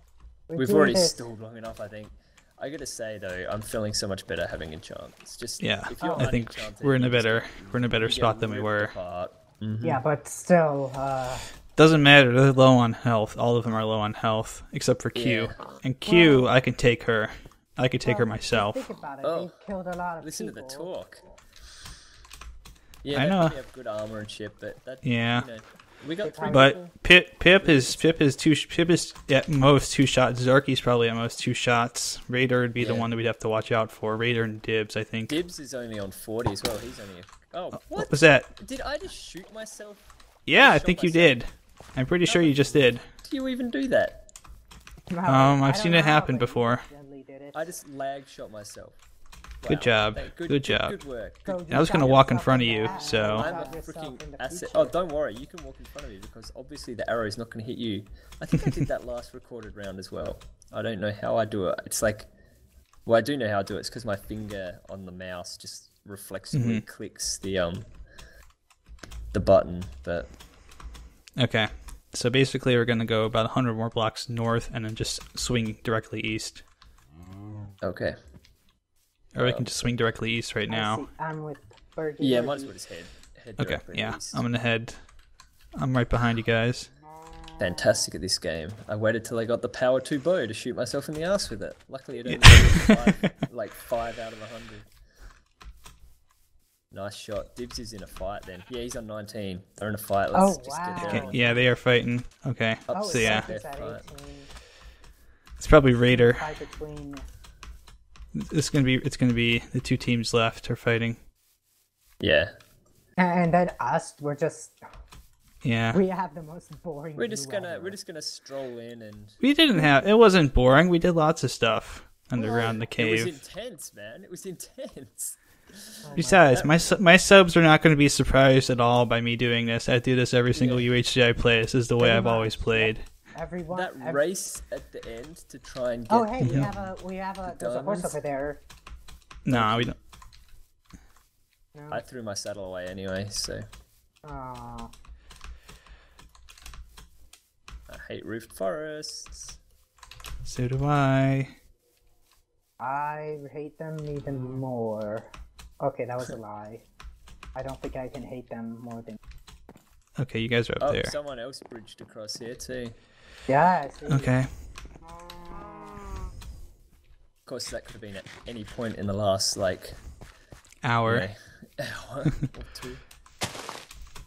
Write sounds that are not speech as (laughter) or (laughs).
we We've already this. stalled long enough, I think. I gotta say though, I'm feeling so much better having enchants. Just Yeah, if you're I think we're in a better we're in a better spot than we ripped were. apart. Yeah, but still, uh, Doesn't matter. They're low on health. All of them are low on health except for Q. Yeah. And Q, I can take her. I could take her well, just myself. Think about it. Oh. They killed a lot of Listen to the talk. Yeah, I know. probably have good armor and shit, but that Yeah. you know, we got three people. But Pip Pip is Pip is two Pip is at most two shots. Zarky's probably at most two shots. Raider would be the one that we'd have to watch out for. Raider and Dibs, I think. Dibs is only on 40 as well. He's only. A... Oh, What what? was that? Did I just shoot myself? Yeah, I shot think you did. I'm pretty sure you just did. Do you even do that? No, Um, I I've seen it happen before. did it. I just lag shot myself. Good job. Thank- Good job. Good work. Good. I was gonna walk in front of you, so- I'm a freaking asset. Oh, don't worry. You can walk in front of me because obviously the arrow is not going to hit you. I think I did that (laughs) last recorded round as well. I don't know how I do it. It's like, well, I do know how I do it. It's because my finger on the mouse just reflexively Mm-hmm. clicks the um the button. But Okay. So basically, we're gonna go about 100 more blocks north and then just swing directly east. okay. Or we can just swing directly east right now. see, I'm with Fergie. Yeah, Fergie. might as well just head head Okay. Yeah. east. I'm gonna head. I'm right behind you guys. fantastic at this game. I waited till I got the power two bow to shoot myself in the ass with it. Luckily, it only hit five, (laughs) like five out of a hundred. Nice shot. Dibs is in a fight then. Yeah, he's on 19. They're in a fight. Let's Oh, just wow. get Okay. Yeah, they are fighting. Okay. Oh, So yeah, Celtics at Fight. 18. it's probably Raider. Fight between. It's gonna be. It's gonna be the two teams left are fighting. Yeah. And then us, we're just. Yeah. We have the most boring. We're just gonna ever. we're just gonna stroll in and We didn't have. It wasn't boring. We did lots of stuff underground the cave. it was intense, man. It was intense. Oh Besides, my su- my subs are not going to be surprised at all by me doing this. I do this every single UHC I play. This is the way Pretty I've always much, played. Everyone. That ev- race at the end to try and oh, get Oh hey, we have a we have a there's a horse over there. Nah, we don't. No. I threw my saddle away anyway, so Aw. I hate roofed forests. So do I. I hate them even more. Okay, that was a lie. I don't think I can hate them more than. Okay, you guys are up Oh, there. someone else bridged across here too. Yeah. I see. Okay. Of course, that could have been at any point in the last like Hour. you know, (laughs) hour or two.